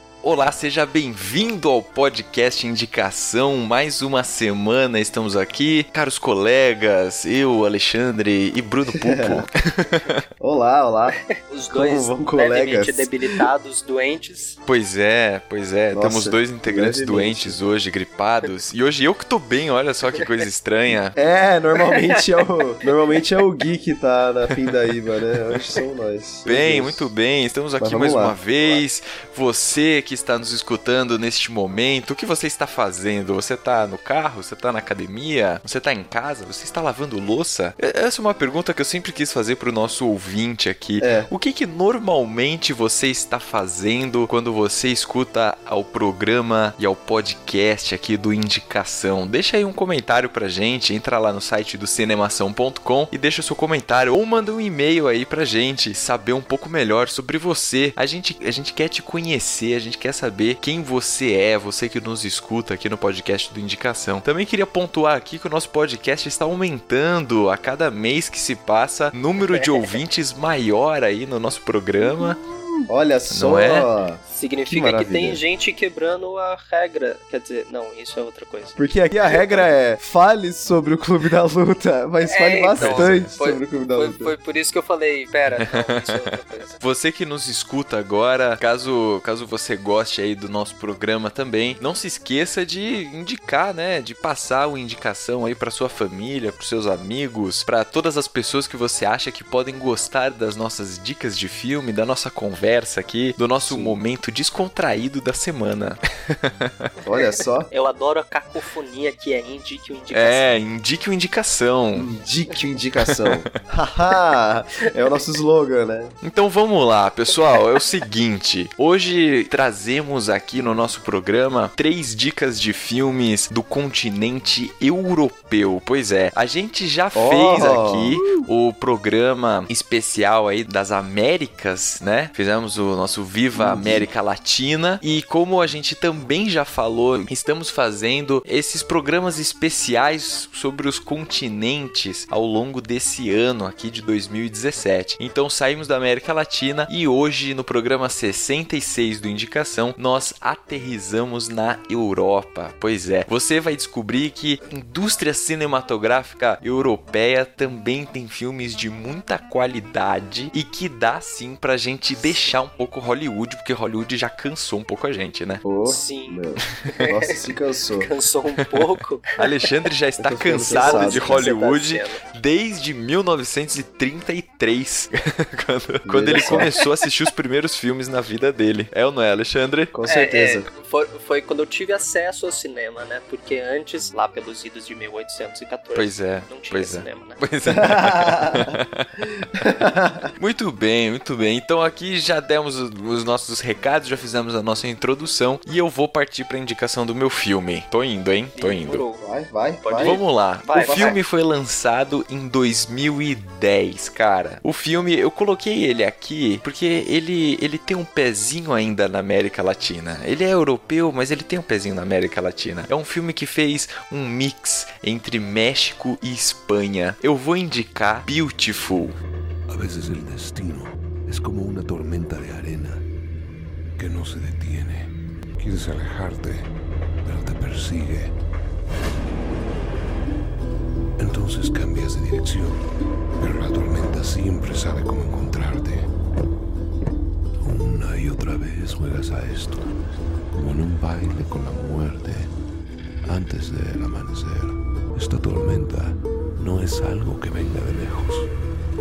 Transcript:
Olá, seja bem-vindo ao podcast Indicação. Mais uma semana estamos aqui, caros colegas, eu, Alexandre e Bruno Pupo. Olá, olá. Os Como dois vão, levemente colegas? debilitados, doentes. pois é, pois é, Nossa, temos dois integrantes levemente. doentes hoje, gripados. E hoje eu que tô bem, olha só que coisa estranha. É, normalmente é o, normalmente é o Gui que tá na pindaíba, né? Hoje são nós. Bem, muito bem. Estamos aqui mais lá. uma vez. Você que está nos escutando neste momento, o que você está fazendo? Você está no carro? Você está na academia? Você está em casa? Você está lavando louça? Essa é uma pergunta que eu sempre quis fazer pro nosso ouvinte aqui. É. O que que normalmente você está fazendo quando você escuta ao programa e ao podcast aqui do Indicação? Deixa aí um comentário pra gente, entra lá no site do cinemação.com e deixa o seu comentário ou manda um e-mail aí pra gente saber um pouco melhor sobre você. A gente, a gente quer te conhecer, a gente quer saber quem você é, você que nos escuta aqui no podcast do Indicação. Também queria pontuar aqui que o nosso podcast está aumentando a cada mês que se passa, número de ouvintes maior aí no nosso programa. Olha só. Não é? Significa que, maravilha. tem gente quebrando a regra. Quer dizer, não, isso é outra coisa. Porque aqui a regra é fale sobre o Clube da Luta, mas É, fale então, bastante foi- sobre o Clube da Foi, Luta. foi por isso que eu falei, pera, não, isso é outra coisa. Você que nos escuta agora, caso, caso você goste aí do nosso programa também, não se esqueça de indicar, né, de passar uma indicação aí para sua família, para seus amigos, para todas as pessoas que você acha que podem gostar das nossas dicas de filme, da nossa conversa aqui, do nosso Sim. momento descontraído da semana. Olha só. Eu adoro a cacofonia que é indique o indicação. É, indique uma indicação. Indique indicação. Haha! é o nosso slogan, né? Então vamos lá, pessoal. É o seguinte: hoje trazemos aqui no nosso programa três dicas de filmes do continente europeu. Pois é, a gente já Oh! fez aqui o programa especial aí das Américas, né? Fizemos o nosso Viva América Latina e como a gente também já falou, estamos fazendo esses programas especiais sobre os continentes ao longo desse ano aqui de 2017. Então saímos da América Latina e hoje no programa 66 do Indicação nós aterrizamos na Europa. Pois é, você vai descobrir que indústria cinematográfica europeia também tem filmes de muita qualidade e que dá sim pra gente deixar um pouco Hollywood, porque Hollywood já cansou um pouco a gente, né? Pô, Sim. meu. Nossa, se cansou. Cansou um pouco. Alexandre já está cansado cansado. de tá Hollywood dizendo. desde 1933, quando, quando ele começou a assistir os primeiros filmes na vida dele. É ou não é, Alexandre? Com certeza. É, é, foi, foi quando eu tive acesso ao cinema, né? Porque antes, lá pelos idos de 1814, Pois é, não tinha pois é. cinema, né? Pois é. muito bem, muito bem. Então aqui já já demos os, os nossos recados, já fizemos a nossa introdução e eu vou partir pra indicação do meu filme. Tô indo, hein? Tô indo. Vai, vai, Pode vai. ir. Vamos lá. Vai, o vai. filme foi lançado em 2010, cara. O filme, eu coloquei ele aqui porque ele, ele tem um pezinho ainda na América Latina. Ele é europeu, mas ele tem um pezinho na América Latina. É um filme que fez um mix entre México e Espanha. Eu vou indicar Beautiful. A veces el destino es como una tormenta de arena que no se detiene. Quieres alejarte, pero te persigue. Entonces cambias de dirección, pero la tormenta siempre sabe cómo encontrarte. Una y otra vez juegas a esto, como en un baile con la muerte antes del amanecer. Esta tormenta no es algo que venga de lejos.